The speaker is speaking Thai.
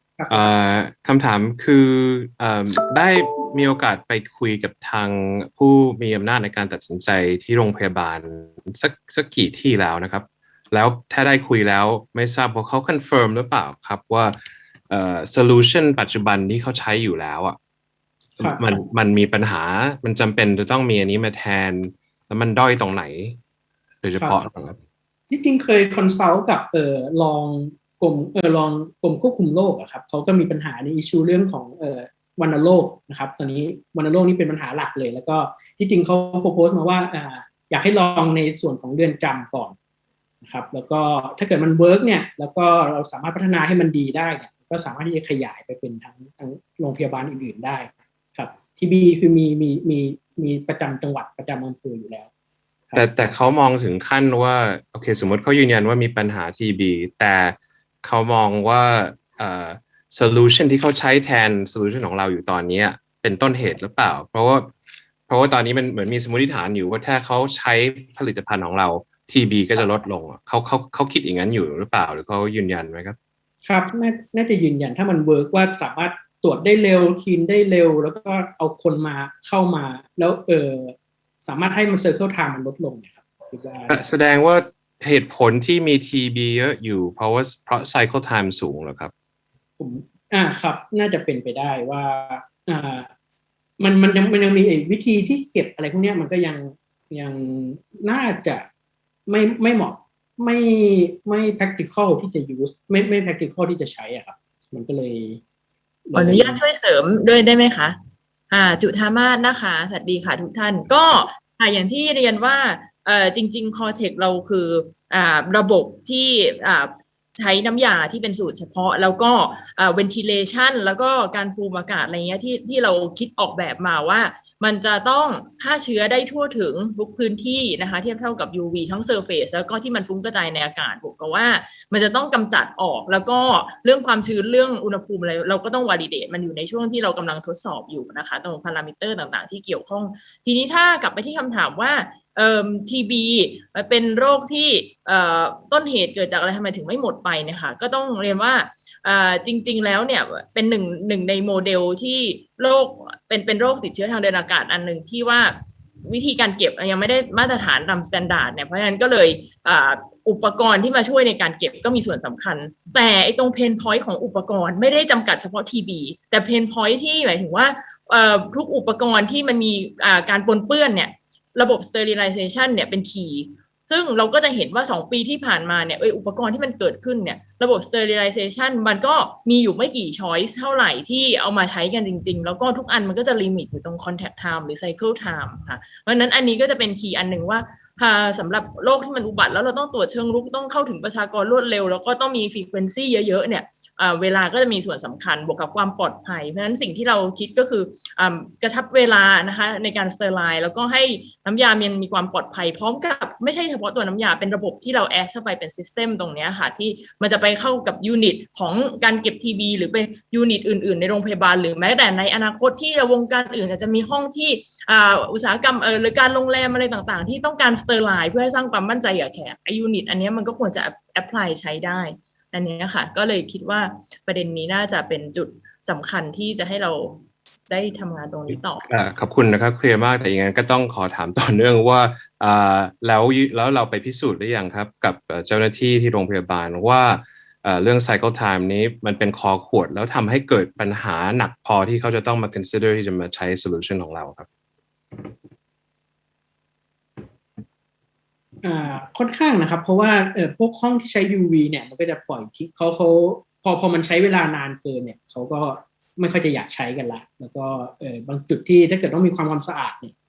ครับเอ่อคำถามคือเอ่อได้มีโอกาสไปคุยกับทางผู้มีอำนาจในการตัดสินใจที่โรงพยาบาลสักสักกี่ที่แล้วนะครับ แล้วถ้าได้คุยแล้วไม่ทราบว่าเขาคอนเฟิร์มหรือเปล่าครับว่าเอ่อ solution ปัจจุบันที่เขาใช้อยู่แล้วอะครับมันมันมีปัญหามันจำเป็นจะต้องมีอันนี้มาแทน แล้วมันด้อยตรงไหน โดยเฉพาะครับ ที่จริงเคยคอนซัลท์กับเออรองกรมเออรองกรมควบคุมโรคอะครับเขาก็มีปัญหาในอิชูเรื่องของเออวัณโรคนะครับ ตอนนี้วัณโรคนี่เป็นปัญหาหลักเลย แล้วก็ที่จริงเขาโพสต์มาว่าอ่าอยากให้ลองในส่วนของเรือนจำก่อนนะครับ แล้วก็ถ้าเกิดมันเวิร์กเนี่ย แล้วก็เราสามารถพัฒนาให้มันดีได้เนี่ยก็สามารถที่จะขยายไปเป็นทั้งทั้งโรงพยาบาลอื่นๆได้ครับ ทีบีคือมีมีมีมีประจำจังหวัดประจำอำเภออยู่แล้ว แต่แต่เขามองถึงขั้นว่าโอเค สมมติเขายืนยันว่ามีปัญหา TB แต่เขามองว่าเอ่อ solution ที่เขาใช้แทน solution ของเราอยู่ตอนนี้เป็นต้นเหตุหรือเปล่า เพราะว่าเพราะว่าตอนนี้มันเหมือนมีสมมติฐานอยู่ว่าถ้าเขาใช้ผลิตภัณฑ์ของเรา TB ก็จะลดลงเขาเขาเขาคิดอย่างนั้นอยู่หรือเปล่าหรือเขายืนยันไหมครับ ครับนาน่าจะยืนยันถ้ามันเวิร์กว่าสามารถตรวจได้เร็วคีนได้เร็ว แล้วก็เอาคนมาเข้ามา แล้วเออ สามารถให้มันเซอร์เคิลไทม์มันลดลงเนี่ยครับคิดว่าแสดงว่าเหตุผลที่มี TB เยอะอยู่ เพราะว่าเพราะ cycle time สูงเหรอครับ ผมอ่าครับ น่าจะเป็นไปได้ว่าอ่ามันมันยังมันยังมีไอ้วิธีที่เก็บอะไรพวกเนี้ยมันก็ยังยังน่าจะไม่ไม่เหมาะไม่ไม่ practical ที่จะ use ไม่ไม่ practical ที่จะใช้อะครับ มันก็เลยขออนุญาตช่วยเสริมด้วยได้ไหมคะ อ่าจุธามาศนะคะ สวัสดีค่ะทุกท่าน ก็อ่าอย่างที่เรียนว่าเอ่อจริงๆคอเทคเราคืออ่าระบบที่อ่าใช้น้ำยาที่เป็นสูตรเฉพาะ แล้วก็อ่า ventilation แล้วก็การฟูมอากาศอะไรเงี้ยที่ที่เราคิดออกแบบมาว่ามันจะต้องฆ่าเชื้อได้ทั่วถึงทุกพื้นที่นะคะเทียบเท่ากับ UV ทั้ง surface แล้วก็ที่มันฟุ้งกระจายในอากาศบอกกับว่ามันจะต้องกำจัดออกแล้วก็เรื่องความชื้นเรื่องอุณหภูมิอะไรเราก็ต้อง validate มันอยู่ในช่วงที่เรากำลังทดสอบอยู่นะคะตรงพารามิเตอร์ต่างๆ ที่เกี่ยวข้อง ทีนี้ถ้ากลับไปที่คำถามว่าเอ่อ TB มันเป็นโรคที่ต้นเหตุเกิดจากอะไรทำไมถึงไม่หมดไปเนะคะก็ต้องเรียนว่าจริง ๆ แล้วเนี่ยเป็นหนึ่งหนึ่งในโมเดลที่โรคเป็นเป็นโรคติดเชื้อทางเดินอากาศอันหนึ่งที่ว่าวิธีการเก็บยังไม่ได้มาตรฐานตามมาตรฐานเนี่ยเพราะฉะนั้นก็เลยอ,อุปกรณ์ที่มาช่วยในการเก็บก็มีส่วนสำคัญ แต่ไอ้ตรงเพนพอยต์ของอุปกรณ์ไม่ได้จำกัดเฉพาะ TB แต่เพนพอยต์ที่หมายถึงว่าทุกอุปกรณ์ที่มันมีการปนเปื้อนเนี่ยระบบ sterilization เนี่ยเป็นคีย์ ซึ่งเราก็จะเห็นว่า 2 ปีที่ผ่านมาเนี่ยอุปกรณ์ที่มันเกิดขึ้นเนี่ยระบบ sterilization มันก็มีอยู่ไม่กี่ choice เท่าไหร่ที่เอามาใช้กันจริง ๆ แล้วก็ทุกอันมันก็จะลิมิตอยู่ตรง contact time หรือ cycle time ค่ะเพราะฉะนั้นอันนี้ก็จะเป็นคีย์อันหนึ่งว่า อ่าสำหรับโรคที่มันอุบัติ แล้วเราต้องตรวจเชิงรุกต้องเข้าถึงประชากรรวดเร็ว แล้วก็ต้องมีฟรีเควนซีเยอะๆเนี่ยเวลาก็จะมีส่วนสำคัญบวกกับความปลอดภัย เพราะฉะนั้นสิ่งที่เราคิดก็คืออกระชับเวลานะคะในการสเตอร์ไลน์แล้วก็ให้น้ำยามันมีความปลอดภัย พร้อมกับไม่ใช่เฉพาะตัวน้ำยาเป็นระบบที่เราแอดเข้าไปเป็นซิสเต็มตรงเนี้ยค่ะ ที่มันจะไปเข้ากับยูนิตของการเก็บทีบีหรือเป็นยูนิตอื่นๆ ในโรงพยาบาลหรือแม้แต่ในอนาคตที่วงการอื่นอาจจะมีห้องที่อุตสาหกรรมเออหรือการโรงแรมอะไรต่างๆ ที่ต้องการสเตอร์ไลน์เพื่อให้สร้างความมั่นใจกับแขกไอยูนิตอันนี้มันก็ควรจะแอพพลายใช้ได้ อันนี้ค่ะ ก็เลยคิดว่าประเด็นนี้น่าจะเป็นจุดสำคัญที่จะให้เราได้ทำงานตรงนี้ต่ออขอบคุณนะครับเคลียร์มากแต่อย่างนั้นก็ต้องขอถามต่อเนื่องว่าแล้วแล้วเราไปพิสูจน์หรือยังครับ กับเจ้าหน้าที่ที่โรงพยาบาลว่าเอ่อเรื่อง cycle time นี้มันเป็นคอขวด แล้วทำให้เกิดปัญหาหนักพอที่เขาจะต้องมา consider ที่จะมาใช้ solution ของเราครับ อ่า ค่อนข้างนะครับ เพราะว่าเออพวกห้องที่ใช้ UV เนี่ยมันก็จะปล่อยทิ้งเขาเขาพอพอมันใช้เวลานานเกินเนี่ยเขาก็ไม่ค่อยจะอยากใช้กันละ แล้วก็เออบางจุดที่ถ้าเกิดต้องมีความความสะอาดเนี่ย